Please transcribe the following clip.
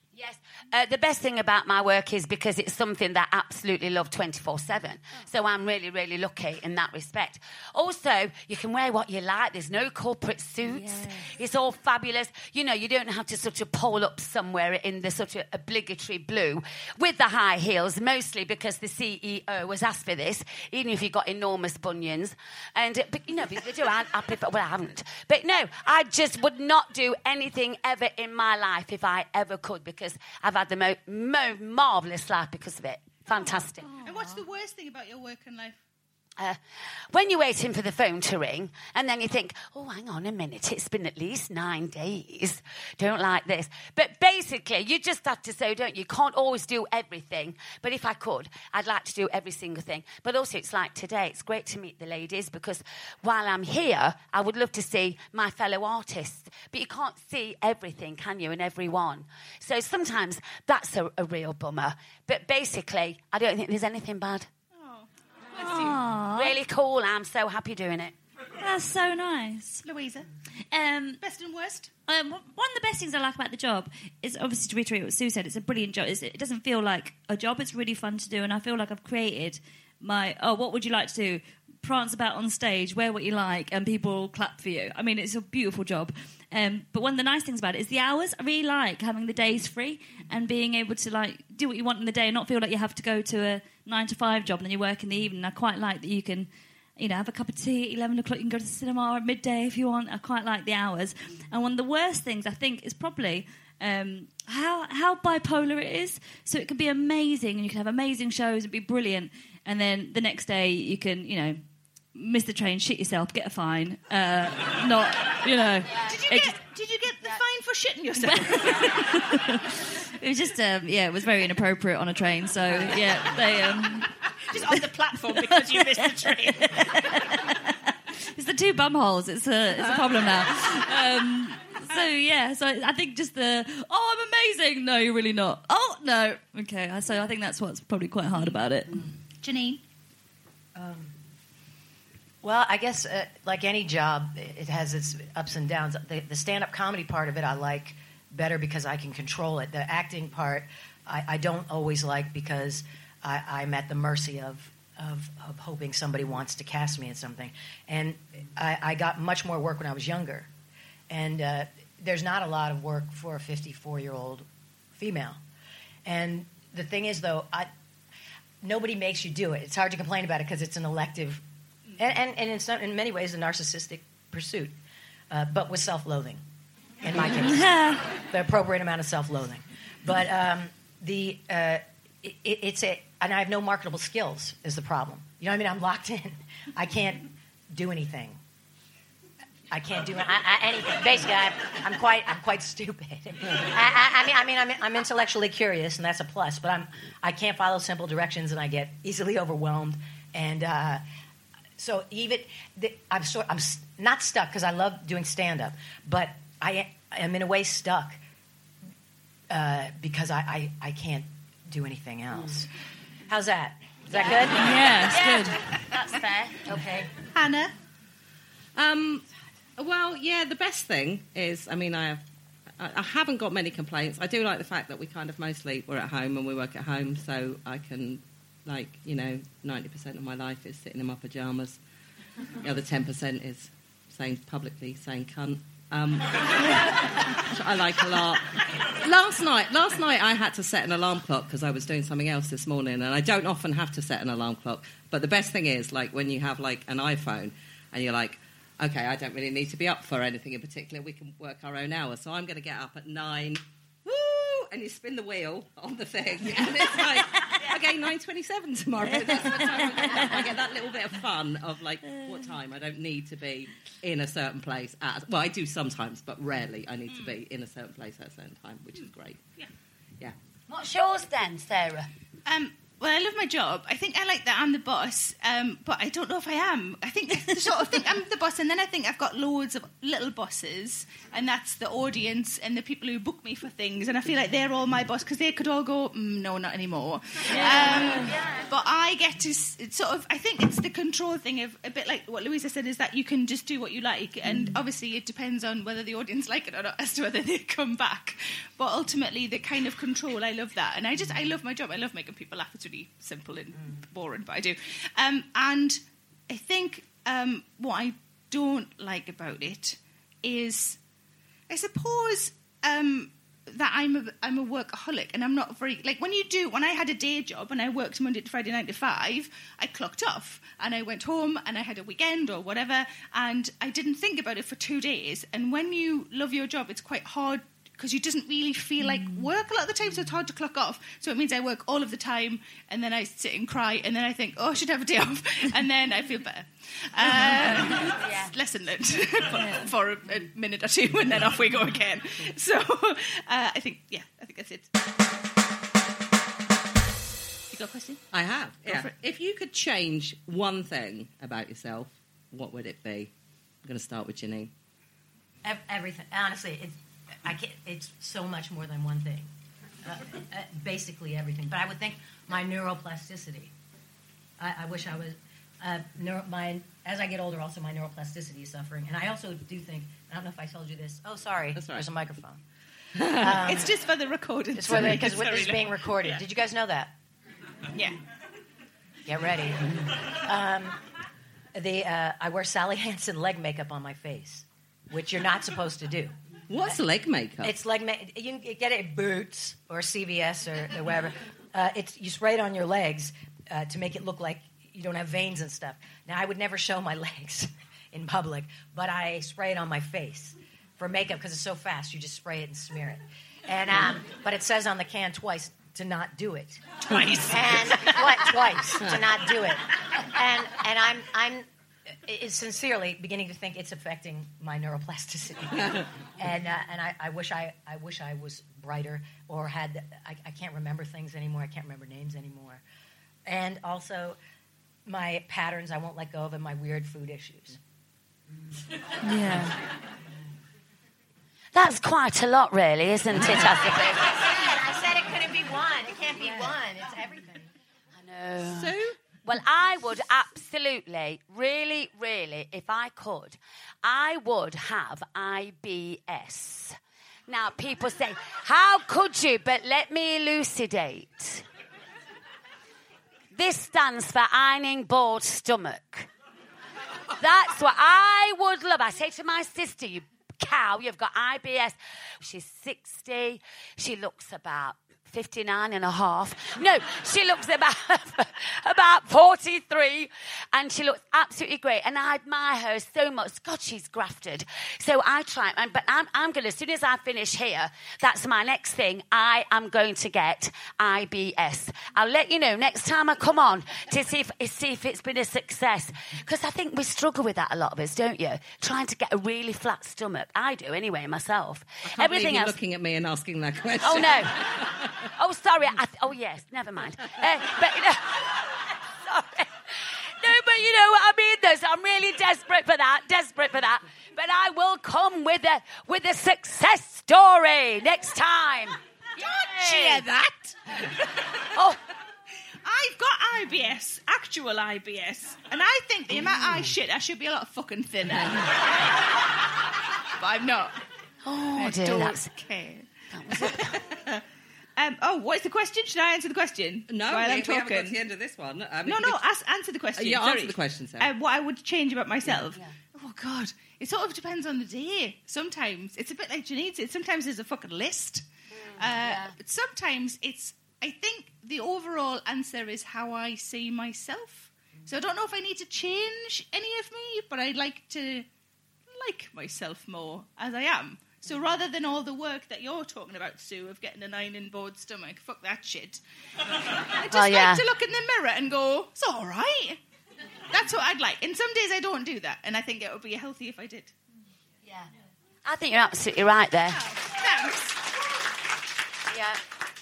Yes. Uh, the best thing about my work is because it's something that I absolutely love 24 7. So I'm really, really lucky in that respect. Also, you can wear what you like. There's no corporate suits. It's all fabulous. You know, you don't have to sort of pole up somewhere in the sort of obligatory blue with the high heels, mostly because the CEO was asked for this, even if you've got enormous bunions. And, uh, but, you know, they do. I, I prefer, well, I haven't. But no, I just would not do anything ever in my life if I ever could because I've had the most mo- marvellous life because of it. Fantastic. And what's the worst thing about your work and life? Uh, when you're waiting for the phone to ring, and then you think, oh, hang on a minute, it's been at least nine days. Don't like this. But basically, you just have to say, don't you? Can't always do everything. But if I could, I'd like to do every single thing. But also, it's like today, it's great to meet the ladies because while I'm here, I would love to see my fellow artists. But you can't see everything, can you, and everyone? So sometimes that's a, a real bummer. But basically, I don't think there's anything bad. Aw, Really cool. I'm so happy doing it. that's so nice. Luisa, Um, best and worst? um, one of the best things I like about the job is obviously to reiterate what Su said. It's a brilliant job. It's, it doesn't feel like a job. It's really fun to do, and I feel like I've created my. Oh, what would you like to do? Prance about on stage, wear what you like, and people clap for you. I mean, it's a beautiful job. Um, but one of the nice things about it is the hours. I really like having the days free and being able to like do what you want in the day and not feel like you have to go to a nine to five job and then you work in the evening. I quite like that you can you know, have a cup of tea at 11 o'clock. You can go to the cinema at midday if you want. I quite like the hours. And one of the worst things, I think, is probably um, how, how bipolar it is. So it can be amazing and you can have amazing shows and be brilliant. And then the next day you can, you know, miss the train, shit yourself, get a fine. Uh, not, you know. Did you it get, did you get the fine for shitting yourself? It was just, um, yeah, it was very inappropriate on a train. So, yeah, they. Um, Just on the platform because you missed the train. It's the two bum holes. It's a it's a problem now. Um, so yeah, so I think just the oh I'm amazing. No, you're really not. Oh no. Okay, so I think that's what's probably quite hard about it. Janeane. Well, I guess uh, like any job, it has its ups and downs. The, the stand-up comedy part of it, I like better because I can control it. The acting part, I, I don't always like because I, I'm at the mercy of, of of hoping somebody wants to cast me in something. And I, I got much more work when I was younger, and uh, there's not a lot of work for a 54-year-old female. And the thing is, though, I, nobody makes you do it. It's hard to complain about it because it's an elective, and, and, and in, some, in many ways, a narcissistic pursuit, uh, but with self loathing, in my case. the appropriate amount of self loathing. But um, the, uh, it, it's a, and I have no marketable skills, is the problem. You know what I mean? I'm locked in. I can't do anything. I can't do I, I, anything. Basically, I, I'm quite, I'm quite stupid. I mean, I mean, I'm, I'm intellectually curious, and that's a plus. But I'm, I can't follow simple directions, and I get easily overwhelmed. And uh, so, even the, I'm sort, I'm not stuck because I love doing stand up, but I am in a way stuck uh, because I, I, I can't do anything else. How's that? Is that good? Yeah, it's good. That's fair. Okay. Hannah. Um, well, yeah, the best thing is, I mean, I have, I I haven't got many complaints. I do like the fact that we kind of mostly we're at home and we work at home, so I can, like, you know, ninety percent of my life is sitting in my pajamas. The other ten percent is saying publicly saying cunt. Um, I like a lot. Last night, last night I had to set an alarm clock because I was doing something else this morning, and I don't often have to set an alarm clock. But the best thing is, like, when you have like an iPhone, and you're like, okay, I don't really need to be up for anything in particular. We can work our own hours, so I'm going to get up at nine. Woo! And you spin the wheel on the thing, and it's like, okay, nine twenty-seven tomorrow. That's what time I get. I get that little bit of fun of like, what time? I don't need to be in a certain place at. Well, I do sometimes, but rarely. I need to be in a certain place at a certain time, which is great. Yeah. Yeah. What's yours then, Sarah? Um, well, I love my job. I think I like that I'm the boss, um, but I don't know if I am. I think I sort of think I'm the boss, and then I think I've got loads of little bosses, and that's the audience and the people who book me for things, and I feel like they're all my boss because they could all go, mm, no, not anymore. Um, but I get to it's sort of. I think it's the control thing of a bit like what Luisa said is that you can just do what you like, and obviously it depends on whether the audience like it or not as to whether they come back. But ultimately, the kind of control, I love that, and I just I love my job. I love making people laugh. It's really simple and boring, but I do. Um, and I think um, what I don't like about it is, I suppose. Um, that I'm a, I'm a workaholic and I'm not very like when you do when I had a day job and I worked Monday to Friday nine to five I clocked off and I went home and I had a weekend or whatever and I didn't think about it for two days and when you love your job it's quite hard because you doesn't really feel like work a lot of the time so it's hard to clock off so it means I work all of the time and then I sit and cry and then I think oh I should have a day off and then I feel better uh, lesson learned for, for a, a minute or two and then off we go again so uh, I think yeah I think that's it you got a question I have. Go Yeah. If you could change one thing about yourself, what would it be? I'm going to start with Janeane. Ev- everything. Honestly, it's I can't, it's so much more than one thing. Uh, uh, basically everything. But I would think my neuroplasticity. I, I wish I was. Uh, neuro, my as I get older, also my neuroplasticity is suffering, and I also do think. I don't know if I told you this. Oh, sorry. Right. There's a microphone. it's just for the recording It's where because Sorry, this is being recorded. Yeah. Did you guys know that? yeah Get ready. um, the uh, I wear Sally Hansen leg makeup on my face, which you're not supposed to do. What's leg makeup? It's like ma- you can get it at Boots or CVS or, or wherever. Uh, it's you spray it on your legs uh, to make it look like you don't have veins and stuff. Now I would never show my legs in public, but I spray it on my face for makeup because it's so fast. You just spray it and smear it. And um, but it says on the can twice to not do it. twice And what twice to not do it. And and I'm I'm i- sincerely beginning to think it's affecting my neuroplasticity. and uh, and I, I wish I I wish I was brighter or had I, I can't remember things anymore. I can't remember names anymore. And also, my patterns I won't let go of and my weird food issues. Yeah. That's quite a lot, really, isn't it? I suppose. I said it couldn't be one. It can't be one. It's everything. I know. So, Well, I would absolutely, really, really, if I could, I would have IBS. Now, people say, how could you? But let me elucidate. This stands for ironing board stomach. That's what I would love. I say to my sister, you cow, you've got IBS. She's 60. She looks about 59 and a half. No, she looks about, about 43 and she looks absolutely great. And I admire her so much. God, she's grafted. So I try, but I'm, I'm going to, as soon as I finish here, that's my next thing. I am going to get IBS. I'll let you know next time I come on to see if, see if it's been a success. Because I think we struggle with that, a lot of us, don't you? Trying to get a really flat stomach. I do anyway, myself. Believe you're looking at me and asking that question. Oh no. Oh sorry. I th- oh yes. Never mind. Uh, but sorry. No, but you know what I mean. So I'm really desperate for that. Desperate for that. But I will come with a with a success story next time. cheer Yay. that. Oh, I've got IBS, actual IBS, and I think the amount I shit, I should be a lot fucking thinner. but I'm not. oh I dear. don't That's care. um, oh, what's the question? Should I answer the question No, while we, I'm we haven't got to talking? the end of this one. Um, No, no, ask, answer the question. Uh, yeah, Sorry. answer the question, Sarah. Uh, what I would change about myself. Oh God, it sort of depends on the day. Sometimes it's a bit like Janeane said. Sometimes there's a fucking list. Uh, but sometimes it's. I think the overall answer is how I see myself. So I don't know if I need to change any of me, but I'd like to like myself more as I am. So rather than all the work that you're talking about, Su, of getting a nine in board stomach, fuck that shit. I just Well, yeah. like to look in the mirror and go, it's all right. That's what I'd like. And some days I don't do that, and I think it would be healthy if I did. Yeah. I think you're absolutely right there. Thanks. Yeah.